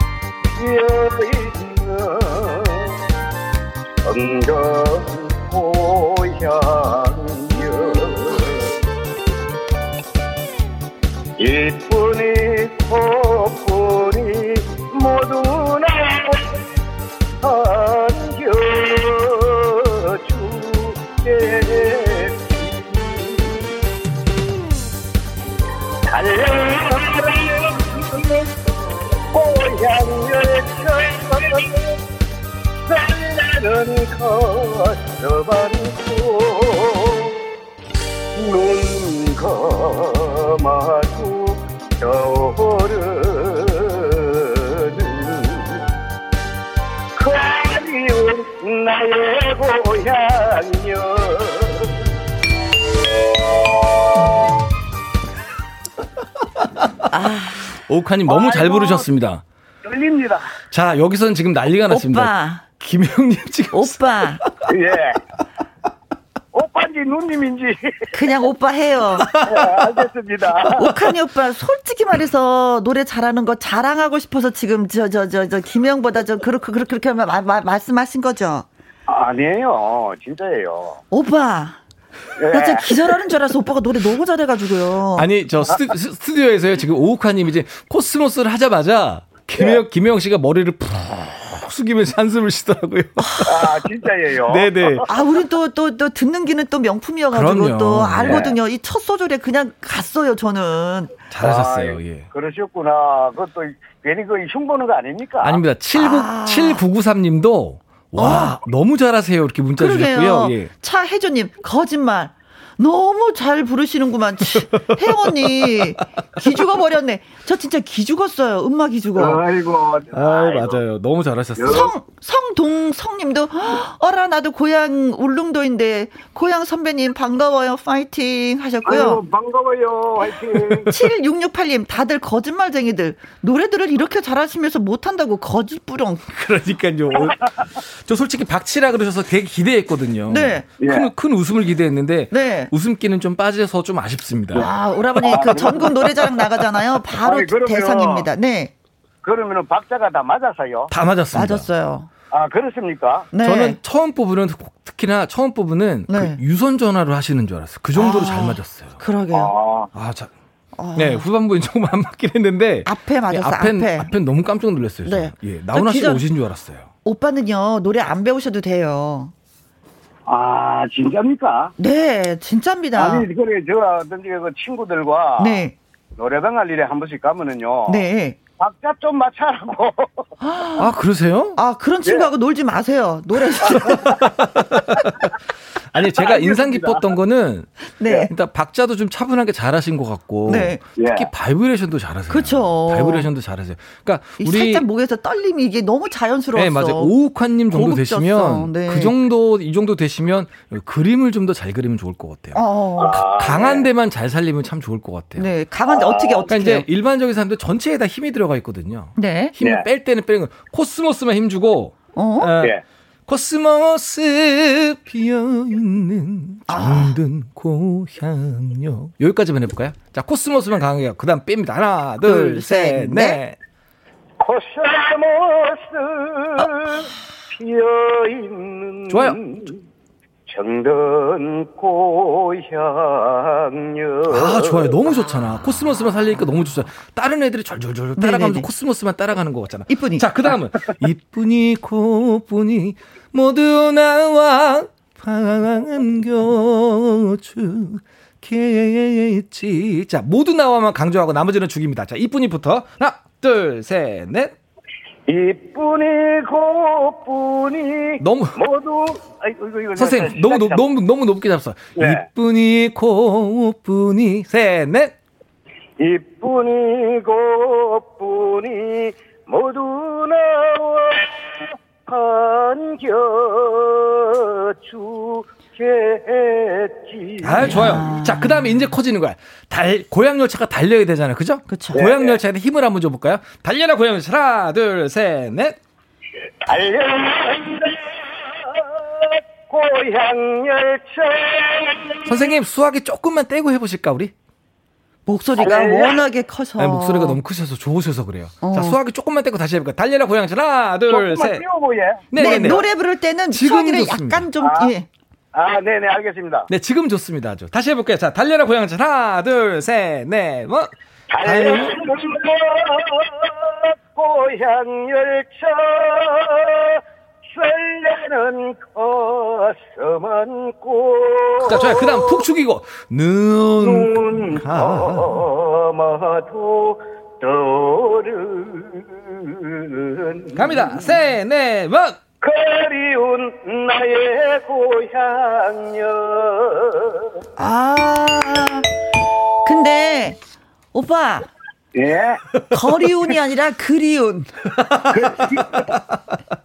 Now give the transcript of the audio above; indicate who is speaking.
Speaker 1: 여인은 정전 고향여 이쁜이 꽃뿐이 모두 나 안겨주겠지 달려라 고향열차 달라는 거쳐반고 눈 감아도 겨울은 그리운 나의 고향여
Speaker 2: 오우카님 너무 잘 부르셨습니다.
Speaker 1: 열립니다.
Speaker 2: 자, 여기서는 지금 난리가 났습니다.
Speaker 3: 오빠,
Speaker 2: 김영님 지금.
Speaker 3: 오빠,
Speaker 1: 예. 오빠인지 누님인지
Speaker 3: 그냥 오빠 해요.
Speaker 1: 예, 알겠습니다.
Speaker 3: 오카니 오빠, 솔직히 말해서 노래 잘하는 거 자랑하고 싶어서 지금 저, 저, 저, 저, 김영보다 저, 그렇게, 그렇게, 그렇게 마, 마, 말씀하신 거죠?
Speaker 1: 아니에요, 진짜예요. 예.
Speaker 3: 오빠. 나 진짜 기절하는 줄 알아서 오빠가 노래 너무 잘해가지고요.
Speaker 2: 예. 아니, 저 스튜, 디오에서요 지금 오우카님이 이제 코스모스를 하자마자 김영, 김영 씨가 머리를 푹 숙이면서 한숨을 쉬더라고요.
Speaker 1: 아 진짜예요.
Speaker 2: 네네.
Speaker 3: 아, 우린 또, 또, 또 듣는 귀는 또 명품이어가지고
Speaker 2: 그럼요. 예.
Speaker 3: 또 알거든요. 이 첫 소절에 그냥 갔어요, 저는.
Speaker 2: 잘하셨어요,
Speaker 1: 아,
Speaker 2: 예.
Speaker 1: 그러셨구나. 그것도 괜히 그 흉보는 거 아닙니까?
Speaker 2: 아닙니다. 79, 7993님도 와, 너무 잘하세요. 이렇게 문자
Speaker 3: 그러게요.
Speaker 2: 주셨고요. 예.
Speaker 3: 차혜조님, 거짓말. 너무 잘 부르시는구만. 치, 혜영 언니, 기죽어 버렸네. 저 진짜 기죽었어요. 음마 기죽어.
Speaker 1: 아이고.
Speaker 2: 아,
Speaker 1: 아이고.
Speaker 2: 맞아요. 너무 잘하셨어요.
Speaker 3: 성, 성동성님도, 어라, 나도 고향 울릉도인데, 고향 선배님 반가워요. 파이팅 하셨고요.
Speaker 1: 아이고, 반가워요. 화이팅.
Speaker 3: 7668님, 다들 거짓말쟁이들. 노래들을 이렇게 잘하시면서 못한다고 거짓부렁.
Speaker 2: 그러니까요. 저 솔직히 박치라 그러셔서 되게 기대했거든요.
Speaker 3: 네.
Speaker 2: 큰, 큰 웃음을 기대했는데
Speaker 3: 네.
Speaker 2: 웃음기는 좀 빠져서 좀 아쉽습니다.
Speaker 3: 아, 오라버니, 그 전국 노래자랑 나가잖아요. 바로
Speaker 1: 아니, 그럼요.
Speaker 3: 대상입니다. 네.
Speaker 1: 그러면은 박자가 다 맞아서요.
Speaker 2: 다 맞았습니다.
Speaker 3: 맞았어요.
Speaker 1: 아 그렇습니까?
Speaker 3: 네.
Speaker 2: 저는 처음 부분은 특히나 처음 부분은
Speaker 3: 네.
Speaker 2: 그 유선 전화로 하시는 줄 알았어요. 그 정도로
Speaker 3: 아.
Speaker 2: 잘 맞았어요.
Speaker 3: 그러게요.
Speaker 1: 아,
Speaker 2: 아, 자,
Speaker 3: 아.
Speaker 2: 네 후반부엔 조금 안 맞긴 했는데 예,
Speaker 3: 앞에 맞았어,
Speaker 2: 앞엔
Speaker 3: 앞에.
Speaker 2: 앞엔 너무 깜짝 놀랐어요. 저는.
Speaker 3: 네.
Speaker 2: 예, 나훈아
Speaker 3: 저
Speaker 2: 씨가
Speaker 3: 기절-
Speaker 2: 오신 줄 알았어요.
Speaker 3: 오빠는요, 노래 안 배우셔도 돼요.
Speaker 1: 아 진짜입니까?
Speaker 3: 네, 진짜입니다.
Speaker 1: 아니 그래 저라든지 그 친구들과
Speaker 3: 네,
Speaker 1: 노래방 갈 일에 한 번씩 가면은요.
Speaker 3: 네.
Speaker 1: 박자 좀 맞춰라고.
Speaker 2: 아 그러세요?
Speaker 3: 아,
Speaker 1: 네.
Speaker 3: 그런 친구하고 놀지 마세요. 노래.
Speaker 2: 아니 제가 인상 깊었던 거는
Speaker 3: 네.
Speaker 2: 일단 박자도 좀 차분하게 잘하신 것 같고
Speaker 3: 네.
Speaker 2: 특히
Speaker 1: 예.
Speaker 2: 바이브레이션도 잘하세요.
Speaker 3: 그쵸.
Speaker 2: 바이브레이션도 잘하세요. 그러니까
Speaker 3: 이
Speaker 2: 우리
Speaker 3: 살짝 목에서 떨림이 이게 너무 자연스러웠어.
Speaker 2: 네, 맞아요. 오욱환님 정도
Speaker 3: 고급졌어.
Speaker 2: 되시면
Speaker 3: 네.
Speaker 2: 그 정도 이 정도 되시면 그림을 좀 더 잘 그리면 좋을 것 같아요.
Speaker 3: 어,
Speaker 2: 강한 데만 잘 살리면 참 좋을 것 같아요.
Speaker 3: 네, 강한데 어떻게
Speaker 2: 그러니까
Speaker 3: 어떻게?
Speaker 2: 이제
Speaker 3: 해요?
Speaker 2: 일반적인 사람들 전체에 다 힘이 들어가 있거든요.
Speaker 3: 네.
Speaker 2: 힘을
Speaker 1: 네.
Speaker 2: 뺄 때는 빼는 거. 코스모스만 힘 주고
Speaker 3: 어?
Speaker 2: 어,
Speaker 1: 예.
Speaker 2: 코스모스 피어있는
Speaker 3: 아.
Speaker 2: 정든 고향역 여기까지만 해볼까요? 자 코스모스만 강하게 하고 그다음 뺍니다 하나
Speaker 3: 둘, 셋,
Speaker 2: 둘셋넷
Speaker 3: 넷.
Speaker 1: 코스모스 피어있는
Speaker 2: 좋아요.
Speaker 1: 정든 고향여
Speaker 2: 아
Speaker 1: 어.
Speaker 2: 좋아요 너무 좋잖아 코스모스만 살리니까 너무 좋잖아 다른 애들이 졸졸졸 따라가면서
Speaker 3: 네네네.
Speaker 2: 코스모스만 따라가는 거 같잖아
Speaker 3: 이쁜이.
Speaker 2: 자 그다음은 네. 이쁜이 고뿐이 모두 나와 반겨주겠지 자 모두 나와만 강조하고 나머지는 죽입니다 자 이쁜이부터 하나 둘셋넷
Speaker 1: 이뿐이 고뿐이
Speaker 2: 너무-
Speaker 1: 모두 아이고 이거 이거
Speaker 2: 선생님 너무 높, 너무 너무 높게 잡았어
Speaker 1: 뭐, 네.
Speaker 2: 이쁜이 고뿐이 셋넷
Speaker 1: 이뿐이 고뿐이 모두 나와 반겨주겠지
Speaker 2: 아 좋아요. 자 그다음에 이제 커지는 거야. 달 고양 열차가 달려야 되잖아요, 그죠?
Speaker 3: 그쵸.
Speaker 2: 고양
Speaker 1: 네.
Speaker 2: 열차에 힘을 한번 줘볼까요? 달려라 고양 열차 하나 둘 셋 넷.
Speaker 1: 달려간다 고향 열차
Speaker 2: 선생님 수학이 조금만 떼고 해보실까 우리?
Speaker 3: 목소리가
Speaker 1: 네.
Speaker 3: 워낙에 커서.
Speaker 2: 아, 아니, 목소리가 너무 크셔서 좋으셔서 그래요.
Speaker 3: 어.
Speaker 2: 자 수학이 조금만 떼고 다시 해볼까? 요 달려라 고양 열차 하나 둘
Speaker 1: 조금만
Speaker 2: 셋.
Speaker 1: 띄우고 예.
Speaker 3: 네,
Speaker 2: 네네네.
Speaker 3: 노래 부를 때는
Speaker 2: 지금
Speaker 3: 수학이를
Speaker 2: 좋습니다.
Speaker 3: 약간 좀
Speaker 1: 아.
Speaker 3: 예.
Speaker 1: 아 네네 알겠습니다
Speaker 2: 네 지금 좋습니다 아주. 다시 해볼게요. 자 달려라 고양 열차 하나 둘 셋 넷. 뭐? 네.
Speaker 1: 달려간다 고향 열차 설레는 가슴은 꽃
Speaker 2: 자 좋아요. 그다음 푹 죽이고 눈.
Speaker 1: 눈 감아도 떠오르는
Speaker 2: 갑니다. 셋 넷. 뭐?
Speaker 1: 그리운 나의 고향여
Speaker 3: 아. 근데 오빠
Speaker 1: 예
Speaker 3: 거리운이 아니라 그리운.